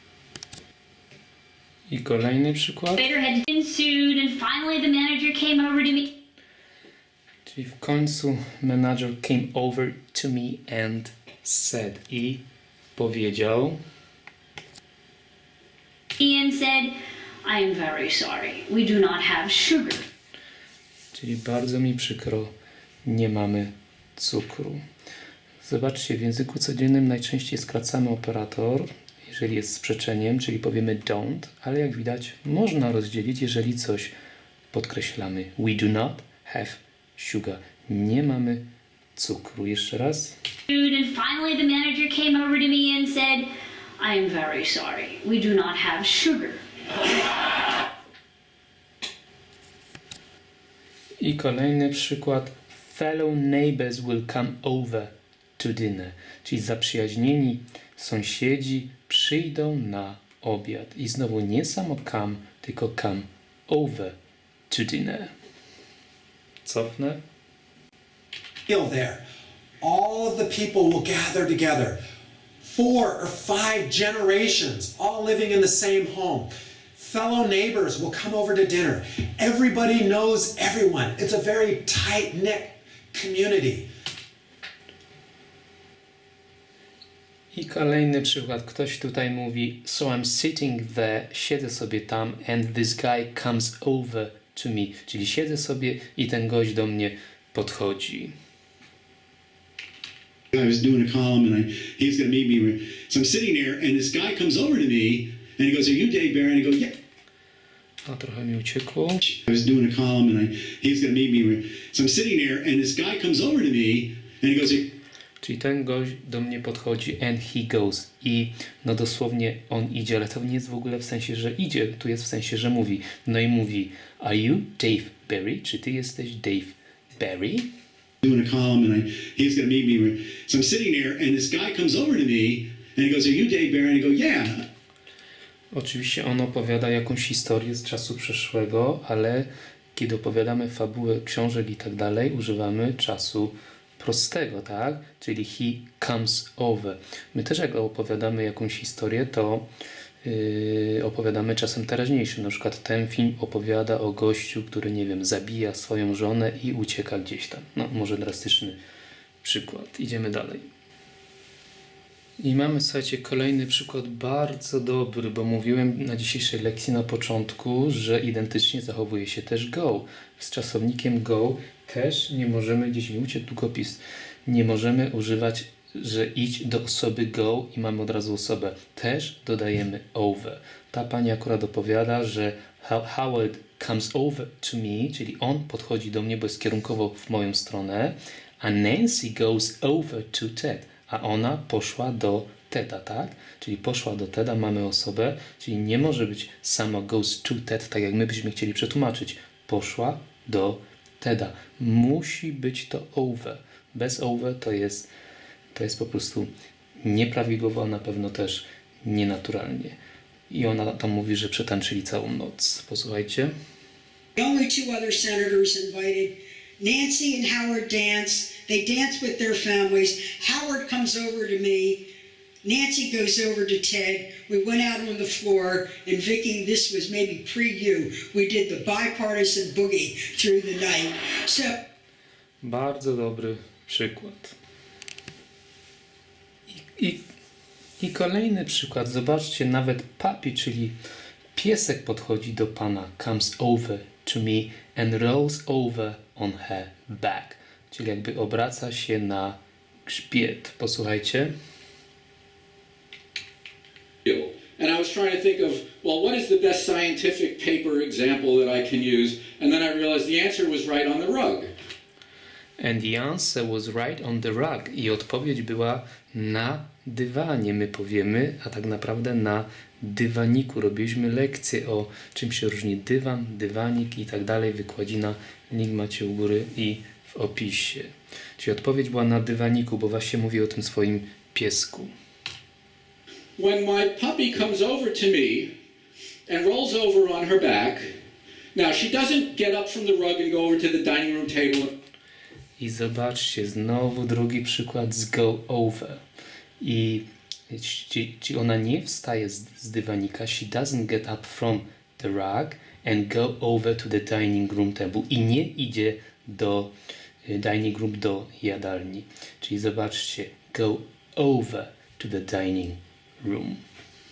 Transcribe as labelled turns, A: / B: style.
A: I kolejny przykład.
B: Vader had ensued, and finally the manager came over to me.
A: Czyli w końcu manager came over to me and said i powiedział
B: and said, I am very sorry. We do not have sugar.
A: Czyli bardzo mi przykro, nie mamy cukru. Zobaczcie, w języku codziennym najczęściej skracamy operator, jeżeli jest sprzeczeniem, czyli powiemy don't, ale jak widać, można rozdzielić, jeżeli coś podkreślamy. We do not have sugar. Nie mamy cukru. Jeszcze raz.
B: And finally the manager came over to me and said, I am very sorry. We do not have sugar.
A: I kolejny przykład. Fellow neighbors will come over to dinner. Czyli zaprzyjaźnieni sąsiedzi przyjdą na obiad. I znowu nie samo come, tylko come over to dinner. Cofnę.
C: Meal there. All of the people will gather together. Four or five generations, all living in the same home. Fellow neighbors will come over to dinner. Everybody knows everyone. It's a very tight knit community.
A: I kolejny przykład. Ktoś tutaj mówi So I'm sitting there, siedzę sobie tam and this guy comes over to me. Czyli siedzę sobie i ten gość do mnie podchodzi.
D: I was doing a column and I, he was going to meet me. So I'm sitting there and this guy comes over to me and he goes, Are you Dave Barron? I go, Yeah.
A: A trochę mi uciekło.
D: I was doing a column and I, he was going to meet me. So I'm sitting there and this guy comes over to me and he goes,
A: Czyli ten gość do mnie podchodzi and he goes. I no dosłownie on idzie, ale to nie jest w ogóle w sensie, że idzie. Tu jest w sensie, że mówi. No i mówi, are you Dave Barry? Czy ty jesteś Dave Barry?
D: Doing a column and I, he was going to meet me. So I'm sitting there and this guy comes over to me and he goes, Are you Dave Barron? I go, Yeah.
A: Oczywiście on opowiada jakąś historię z czasu przeszłego, ale kiedy opowiadamy fabułę książek i tak dalej, używamy czasu prostego, tak? Czyli he comes over. My też jak opowiadamy jakąś historię, to opowiadamy czasem teraźniejszym. Na przykład ten film opowiada o gościu, który, nie wiem, zabija swoją żonę i ucieka gdzieś tam. No, może drastyczny przykład. Idziemy dalej. I mamy, słuchajcie, kolejny przykład bardzo dobry, bo mówiłem na dzisiejszej lekcji na początku, że identycznie zachowuje się też go. Z czasownikiem go też nie możemy, gdzieś mi uciekł długopis, nie możemy używać, że idź do osoby go i mamy od razu osobę. Też dodajemy over. Ta pani akurat opowiada, że Ho- Howard comes over to me, czyli on podchodzi do mnie, bo jest kierunkowo w moją stronę, a Nancy goes over to Ted, a ona poszła do Teda, tak? Czyli poszła do Teda, mamy osobę, czyli nie może być sama goes to Ted, tak jak my byśmy chcieli przetłumaczyć. Poszła do Teda. Musi być to over. Bez over to jest, to jest po prostu nieprawidłowo, a na pewno też nienaturalnie. I ona tam mówi, że przetańczyli całą noc. Posłuchajcie.
E: Only two other senators invited. Nancy and Howard dance. They dance with their families. Howard comes over to me. Nancy goes over to Ted. We went out on the floor, and Vicky, this was maybe pre you. We did the bipartisan boogie through the night. So
A: Bardzo dobry przykład. I, i, kolejny przykład. Zobaczcie, nawet papi, czyli piesek podchodzi do pana, comes over to me and rolls over on her back. Czyli jakby obraca się na grzbiet. Posłuchajcie.
F: And I was trying to think of, well, what is the best scientific paper example that I can use? And then I realized the answer was right on the rug.
A: And the answer was right on the rug. I odpowiedź była na dywanie, my powiemy, a tak naprawdę na dywaniku. Robiliśmy lekcję o czym się różni dywan, dywanik i tak dalej. Wykładzina, link macie u góry i w opisie. Czyli odpowiedź była na dywaniku, bo właśnie mówi o tym swoim piesku.
F: When my puppy comes over to me and rolls over on her back, Now, she doesn't get up from the rug and go over to the dining room table.
A: I zobaczcie, znowu drugi przykład z go over. I ci ona nie wstaje z, z dywanika, she doesn't get up from the rug and go over to the dining room table. I nie idzie do y, dining room, do jadalni. Czyli zobaczcie, go over to the dining room.